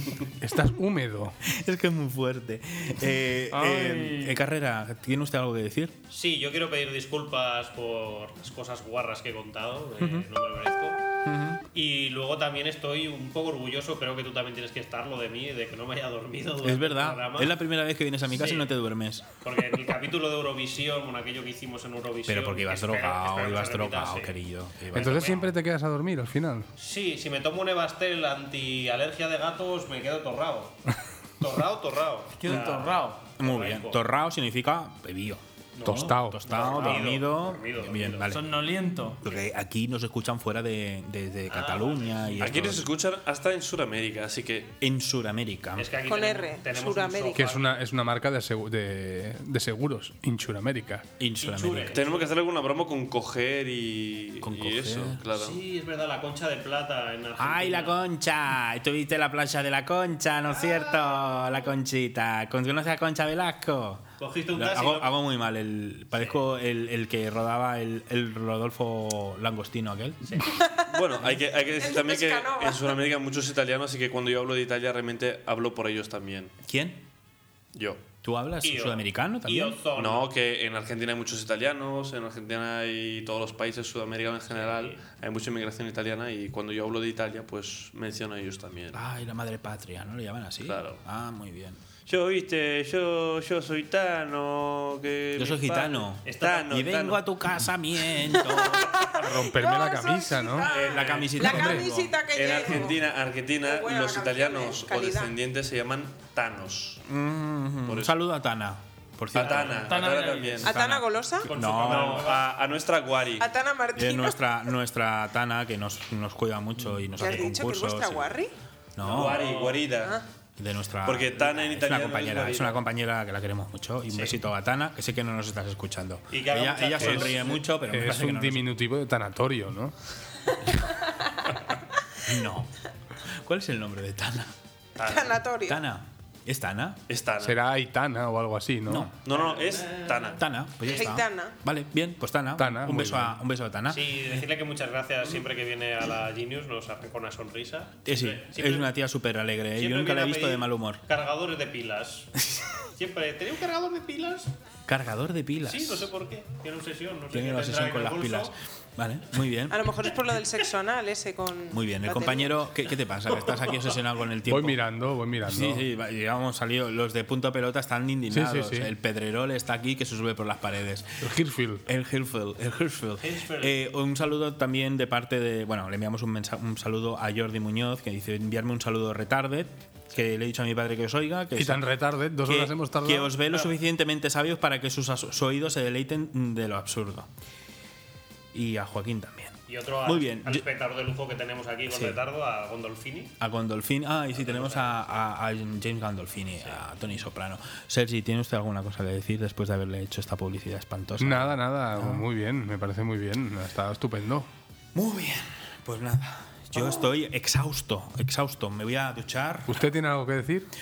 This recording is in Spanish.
Estás húmedo. es que es muy fuerte. Eh, eh, eh, Carrera, ¿tiene usted algo que decir? Sí, yo quiero pedir disculpas por las cosas guarras que he contado, eh, Ujú. no me lo merezco. Y luego también estoy un poco orgulloso, creo que tú también tienes que estarlo de mí, de que no me haya dormido. durante Es el verdad. programa. Es la primera vez que vienes a mi casa Sí. y no te duermes. Porque en el capítulo de Eurovisión, bueno, aquello que hicimos en Eurovisión. Pero porque ibas que espero- drogado, espero que ibas se repita, drogado, sí. querido. Ibas Entonces siempre te quedas a dormir al final. Sí, si me tomo un Evastel anti-alergia de gatos, me quedo torrado. torrado, torrado. Quedo O sea, torrado. Muy bien. Torrao significa bebido. No. Tostao. Tostado, Dormido, dormido. dormido, Bien, vale. Somnoliento. Porque aquí nos escuchan fuera de, de- de Ah, Cataluña. Y Aquí esto- nos escuchan hasta en Sudamérica, así que... En Sudamérica. Es que aquí Con tenemos- R, tenemos un Suramérica. Que es una, es una marca de, segu- de, de seguros. Insure America. Tenemos que hacer alguna broma con coger y, y eso, claro. Sí, es verdad, la concha de plata en Argentina. ¡Ay, la concha! Estuviste en la playa de la concha, ¿no es cierto? La conchita. ¿Conoces a Concha Velasco? Cogiste un Lo- taxi. hago, ¿no? hago muy mal. El, parezco el, el que rodaba el, el Rodolfo Langostino aquel. Bueno, hay que, hay que decir también que en Sudamérica hay muchos italianos, así que cuando yo hablo de Italia realmente hablo por ellos también. ¿Quién? Yo. ¿Tú hablas Io. sudamericano también? No, que en Argentina hay muchos italianos, en Argentina hay todos los países sudamericanos en general, hay mucha inmigración italiana y cuando yo hablo de Italia, pues menciono a ellos también. Ay, la madre patria, ¿no le llaman así? Claro. Ah, muy bien. Yo, viste, yo, yo soy tano. Que Yo soy mis padres- gitano. Tano, y vengo tano. a tu casamiento. Romperme la camisa, ¿no? Eh, la camisita. Hombre, camisita que En llevo. Argentina, Argentina buena los la italianos o calidad. descendientes se llaman tanos. Mm-hmm. Un saludo a Tana. Por A cierto. Tana, a Tana también. ¿A Tana Golosa? No, a, nuestra Guari. ¿A Tana Es Martino? nuestra, nuestra Tana que nos, nos cuida mucho y nos ¿Le has hace dicho que es concursos. vuestra y- Warri? No. Guari, Ah. guarida. De nuestra. Porque Tana en es italiano Una compañera, es es una compañera que la queremos mucho. Y un besito a Tana, Ah, que sé que no nos estás escuchando. ella, ella sonríe mucho, pero me es parece que un no nos- diminutivo de tanatorio, ¿no? No. ¿Cuál es el nombre de Tana? Sanatorio. Tana. ¿Es Tana? Es Tana. Será Aitana o algo así, ¿no? No. No, no, es Tana. Tana, pues ya está. Gitana. Vale, bien, pues Tana. Tana, un, muy beso a, bien. un beso a Tana. Eh, Sí, decirle que muchas gracias siempre que viene a la Genius, nos arranca una sonrisa. Eh, sí, siempre- es una tía súper alegre. ¿eh? Yo Siempre nunca la he viene a visto de pedir mal humor. Cargadores de pilas. Siempre, ¿tenía un cargador de pilas? Cargador de pilas. Sí, no sé por qué. Tiene obsesión, no sé Tiene qué una tendrá obsesión en con el las bolso. pilas. Vale, muy bien. A lo mejor es por lo del sexo anal ese con. Muy bien, el batería. compañero, ¿qué, qué te pasa? Que estás aquí obsesionado con el tiempo. Voy mirando, voy mirando. Sí, sí, va- digamos, salido. Los de punto pelota están indignados. Sí, sí, sí. El Pedrerol está aquí que se sube por las paredes. El Hirfield. El Hirfield. El Hirfield. Hirfield. Eh, un saludo también de parte de. Bueno, le enviamos un, mensa- un saludo a Jordi Muñoz que dice enviarme un saludo retarded. Que le he dicho a mi padre que os oiga. Que Y tan sa- retarde, dos que- horas hemos tardado. Que os ve lo suficientemente sabios para que sus, as- sus oídos se deleiten de lo absurdo. Y a Joaquín también. Y otro al, Muy bien, al yo- espectador de lujo que tenemos aquí con Sí. retardo, a Gondolfini. A Gondolfini. Ah, y sí, tenemos a, a- a James Gandolfini, a Tony Soprano. Sergi, ¿tiene usted alguna cosa que decir después de haberle hecho esta publicidad espantosa? Nada, Ah. nada, muy bien, me parece muy bien, ha estado estupendo. Muy bien. Pues nada. Yo estoy exhausto, exhausto. Me voy a duchar. ¿Usted tiene algo que decir?